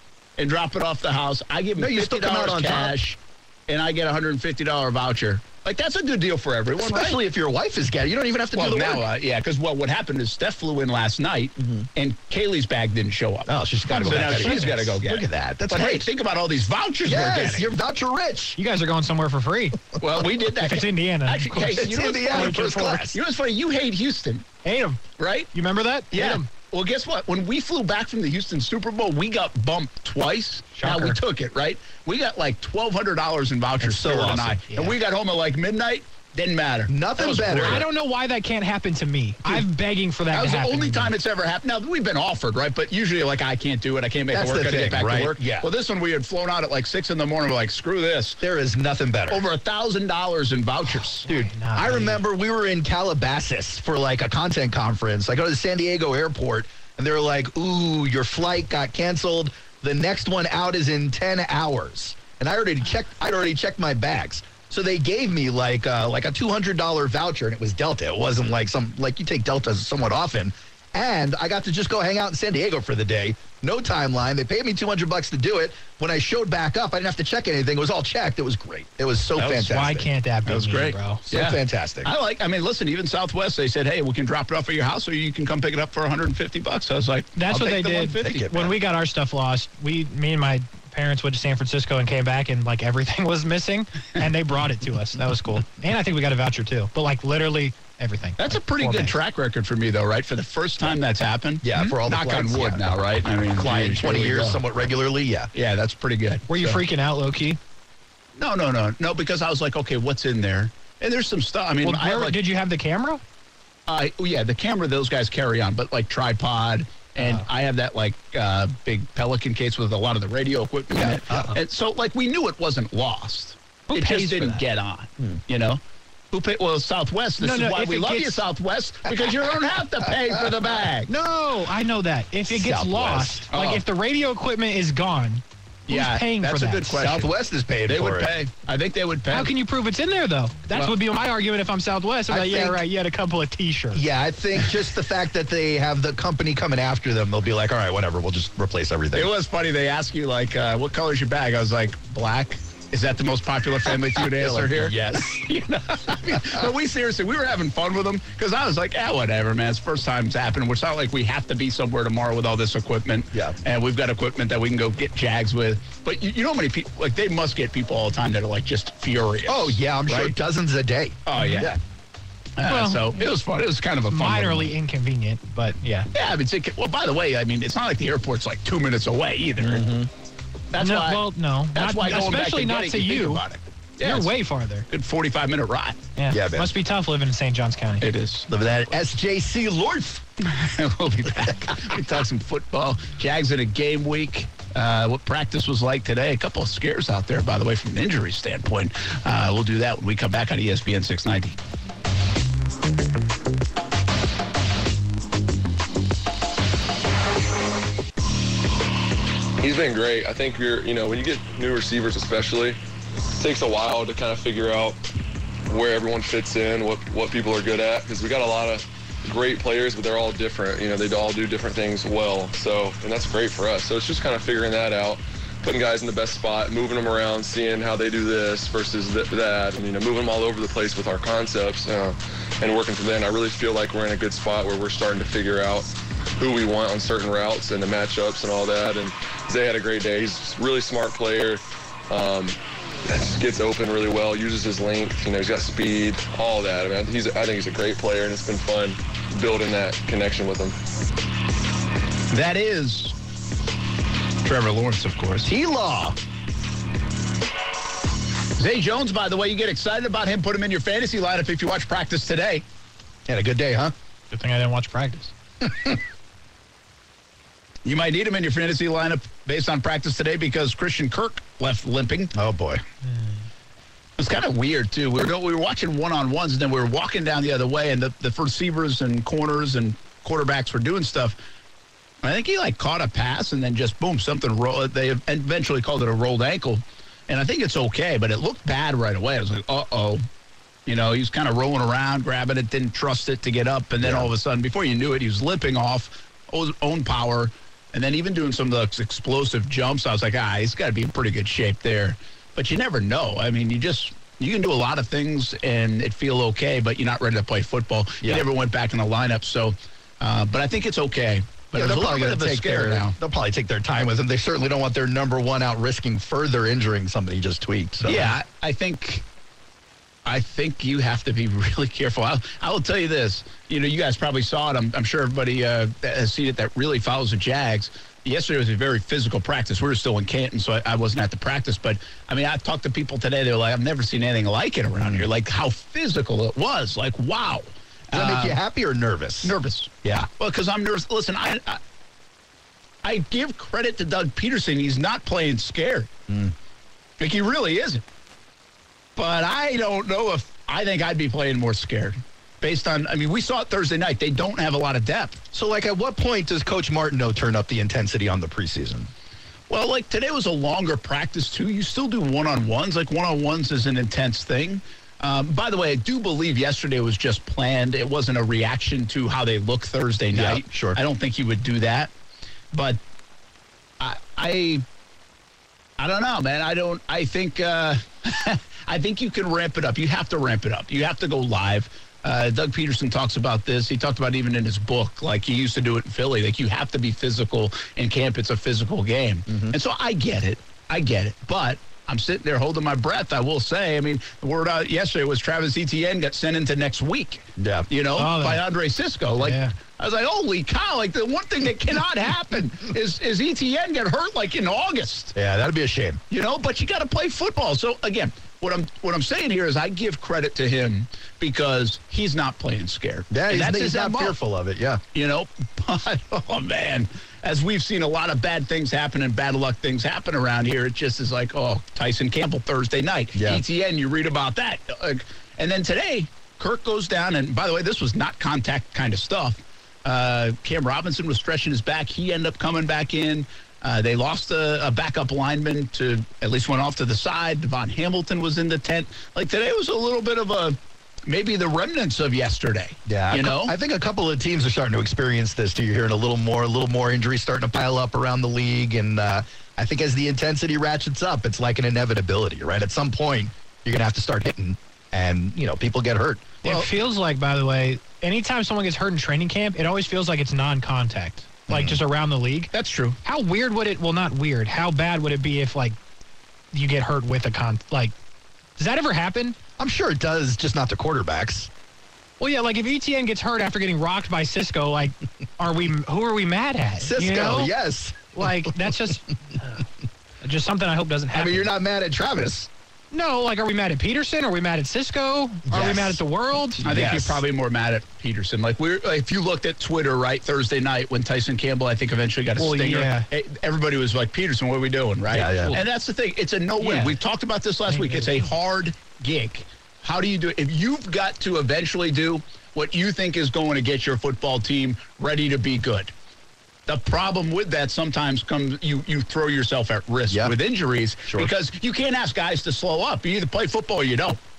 and drop it off the house, I give him No, you fifty still come out dollars on top. cash, and I get a hundred and fifty dollar voucher. Like that's a good deal for everyone, right? Especially if your wife is getting, you don't even have to Well, do the now, work. Mm-hmm. uh, yeah, because well, what happened is Steph flew in last night, and Kaylee's bag didn't show up. Oh, she's gotta go So back now and get she's it. got to go get. Look it. at that. That's but hey, great. think about all these vouchers we're Yes, getting. you're voucher rich. You guys are going somewhere for free. Well, we did that. If it's Indiana, actually, of course. Kay, you It's know what's Indiana, funny? first class. You know what's funny? You hate Houston, Hate 'em. right? You remember that? Hate 'em. Well, guess what? When we flew back from the Houston Super Bowl, we got bumped twice. Now we Shocker. took it, right? We got like twelve hundred dollars in vouchers. That's so Sarah and I, awesome. and Yeah. we got home at like midnight. Didn't matter. Nothing That was better. great. I don't know why that can't happen to me. I'm begging for that. That to was the happen to only me. time it's ever happened. Now we've been offered, right? But usually, like I can't do it. I can't make That's it work. the I gotta thing, get back right? to work. Yeah. Well, this one we had flown out at like six in the morning. We're like, screw this. There is nothing better. Over a thousand dollars in vouchers, dude. Nah, I man. remember we were in Calabasas for like a content conference. I go to the San Diego airport and they're like, ooh, your flight got canceled. The next one out is in 10 hours. And I already checked, I'd already checked my bags. So they gave me like uh, like a $200 voucher and it was Delta. It wasn't like some, like you take Delta somewhat often. And I got to just go hang out in San Diego for the day. No timeline. They paid me 200 bucks to do it. When I showed back up, I didn't have to check anything. It was all checked. It was great. It was so That was- fantastic. Why can't that be That was me, great. bro? So Yeah. fantastic. I like. I mean, listen. Even Southwest, they said, "Hey, we can drop it off at your house, or you can come pick it up for 150 bucks." I was like, That's I'll what they take the did 150. Take it, when we got our stuff lost. We, me and my parents went to San Francisco and came back, and like everything was missing, and they brought it to us. That was cool. And I think we got a voucher too, but like literally everything. That's a pretty Four good bags. track record for me, though, right? For the first time that's happened. Yeah, for all the Hmm? knock clients, on wood yeah. now, right? I mean, client geez, 20 here we years go. somewhat regularly. Yeah. Yeah, that's pretty good. Were you So- freaking out, Loki? No, no, no, no. Because I was like, okay, what's in there? And there's some stuff. I mean, Well, I where- like, did you have the camera? uh, oh, yeah, the camera those guys carry on, but like tripod. And Oh. I have that like uh, big Pelican case with a lot of the radio equipment in it. And so, like, we knew it wasn't lost. Uh-huh. Who it pays just for didn't that? Hmm. get on, you know? Who pay, well, Southwest, this No, is no, why if we it love you, gets- Southwest, because you don't have to pay for the bag. No, I know that. If it gets Southwest. lost, Oh. like if the radio equipment is gone, who's Yeah, paying that's for a that? good question. Southwest is paid They for would it. pay. I think they would pay. How can you prove it's in there though? That Well- would be my argument if I'm Southwest. I'm I like, yeah, think- right. You had a couple of T-shirts. Yeah, I think just the fact that they have the company coming after them, they'll be like, all right, whatever, we'll just replace everything. It was funny. They ask you like, uh, "What color's your bag?" I was like, "Black." Is that the most popular family food They're answer like, here? Yes. You know, I mean, but we seriously, we were having fun with them because I was like, "Yeah, whatever, man. It's first time it's happening. It's not like we have to be somewhere tomorrow with all this equipment. Yeah. and we've got equipment that we can go get Jags with. But you, you know how many people? Like they must get people all the time that are like just furious. oh, yeah, I'm sure Right? dozens a day. Oh yeah. Uh, Well- so it was fun. It was kind of a fun little- Minorly inconvenient, but yeah. Yeah, I mean, it's, it, well, by the way, I mean, it's not like the airport's like two minutes away either. Mm-hmm. That's no, why. well, no. That's not, why going back especially to not Getty, to you think you. about it. Yeah, You're it's way farther. a good 45 minute ride. Yeah. Yeah, man. Must be tough living in St. Johns County. It is. Living that SJC Lorth. we'll be back. we talk some football. Jags in a game week. Uh, what practice was like today. A couple of scares out there, by the way, from an injury standpoint. Uh, we'll do that when we come back on E ESPN 690. He's been great. I think you're, you know, when you get new receivers, especially, it takes a while to kind of figure out where everyone fits in, what what people are good at, because we got a lot of great players, but they're all different. You know, they all do different things well. So, and that's great for us. So it's just kind of figuring that out, putting guys in the best spot, moving them around, seeing how they do this versus th- that, and you know, moving them all over the place with our concepts uh, and working from there. And I really feel like we're in a good spot where we're starting to figure out who we want on certain routes and the matchups and all that. And Zay had a great day. He's a really smart player. Um, just gets open really well. Uses his length. You know, he's got speed. All that. I mean, he's. I think he's a great player, and it's been fun building that connection with him. That is Trevor Lawrence, of course. T Law. Zay Jones, by the way, you get excited about him. Put him in your fantasy lineup if you watch practice today. Had a good day, huh? Good thing I didn't watch practice. You might need him in your fantasy lineup based on practice today because Christian Kirk left limping. Oh, boy. It's kind of weird too. We were go- we were watching one on ones, and then we were walking down the other way, and the the receivers and corners and quarterbacks were doing stuff. And I think he like caught a pass, and then just boom, something rolled. They eventually called it a rolled ankle, and I think it's okay, but it looked bad right away. I was like, uh oh. You know, he was kind of rolling around, grabbing it, didn't trust it to get up, and then all of a sudden, before you knew it, he was limping off o- own power, and then even doing some of those explosive jumps. I was like, ah, he's got to be in pretty good shape there. But you never know. I mean, you just you can do a lot of things and it feel okay, but you're not ready to play football. You Yeah. never went back in the lineup, so. Uh, but I think it's okay. But Yeah, there's a they're little probably bit going of to a take scare their, now. They'll probably take their time with him. They certainly don't want their number one out risking further injuring somebody he just tweaked. So. Yeah, I I think I think you have to be really careful. I'll, I will tell you this. You know, you guys probably saw it. I'm, I'm sure everybody uh, that has seen it that really follows the Jags. Yesterday was a very physical practice. We were still in Canton, so I, I wasn't at the practice. But I mean, I talked to people today. They're like, I've never seen anything like it around here. Like how physical it was. Like wow. Uh, Does that make you happy or nervous? Nervous. Yeah. Well, because I'm nervous. Listen, I, I I give credit to Doug Peterson. He's not playing scared. Mm. Like he really isn't. But I don't know if I think I'd be playing more scared. Based on, I mean, we saw it Thursday night. They don't have a lot of depth. So, like, at what point does Coach Martineau turn up the intensity on the preseason? Well, like today was a longer practice too. You still do one on ones. Like one on ones is an intense thing. Um, by the way, I do believe yesterday was just planned. It wasn't a reaction to how they look Thursday Yeah, night. sure. I don't think he would do that. But I, I, I don't know, man. I don't. I think. Uh, I think you can ramp it up. You have to ramp it up. You have to go live. Uh, Doug Peterson talks about this. He talked about even in his book, like he used to do it in Philly. Like you have to be physical in camp. It's a physical game, and so I get it. I get it. But I'm sitting there holding my breath. I will say. I mean, the word out yesterday was Travis Etienne got sent into next week. Yeah. You know, Saw that. by Andre Cisco. Like Yeah. I was like, holy cow! Like the one thing that cannot happen is is Etienne get hurt like in August Yeah, that'd be a shame. you know but you got to play football so again what i'm what i'm saying here is i give credit to him because he's not playing scared Yeah, And he's, that's he's his not MO, fearful of it. Yeah. you know but oh man as we've seen a lot of bad things happen and bad luck things happen around here it just is like oh tyson campbell thursday night Yeah. etn you read about that Like, and then today kirk goes down and by the way this was not contact kind of stuff uh, cam robinson was stretching his back he ended up coming back in uh, they lost a, a backup lineman to at least went off to the side. Devon Hamilton was in the tent. Like today was a little bit of a maybe the remnants of yesterday. Yeah, you a cou- know. I think a couple of teams are starting to experience this. too. You're hearing a little more, a little more injuries starting to pile up around the league, and uh, I think as the intensity ratchets up, it's like an inevitability, right? At some point, you're gonna have to start hitting, and you know, people get hurt. it feels like, by the way, anytime someone gets hurt in training camp, it always feels like it's non-contact, like just around the league. Mm-hmm. that's true. How weird would it? Well, not weird. How bad would it be if like you get hurt with a con? Like, does that ever happen? I'm sure it does, just not to quarterbacks. Well, yeah. Like if ETN gets hurt after getting rocked by Cisco, like, are we? Who are we mad at? you Cisco, know? yes. Like that's just uh, just something I hope doesn't I happen. mean, you're not mad at Travis. No, like, are we mad at Peterson? Are we mad at Cisco? Are we Yes. mad at the world? I think Yes. you're probably more mad at Peterson. Like we're if you looked at Twitter right Thursday night when Tyson Campbell I think eventually got a Well, stinger. yeah. eh, Everybody was like Peterson, what are we doing, right? Yeah, yeah. And that's the thing. It's a no win. Yeah. We've talked about this last Thank week. you. It's a hard gig. How do you do it? If you've got to eventually do what you think is going to get your football team ready to be good. The problem with that sometimes comes you you throw yourself at risk Yeah. with injuries Sure. because you can't ask guys to slow up. You either play football or you don't.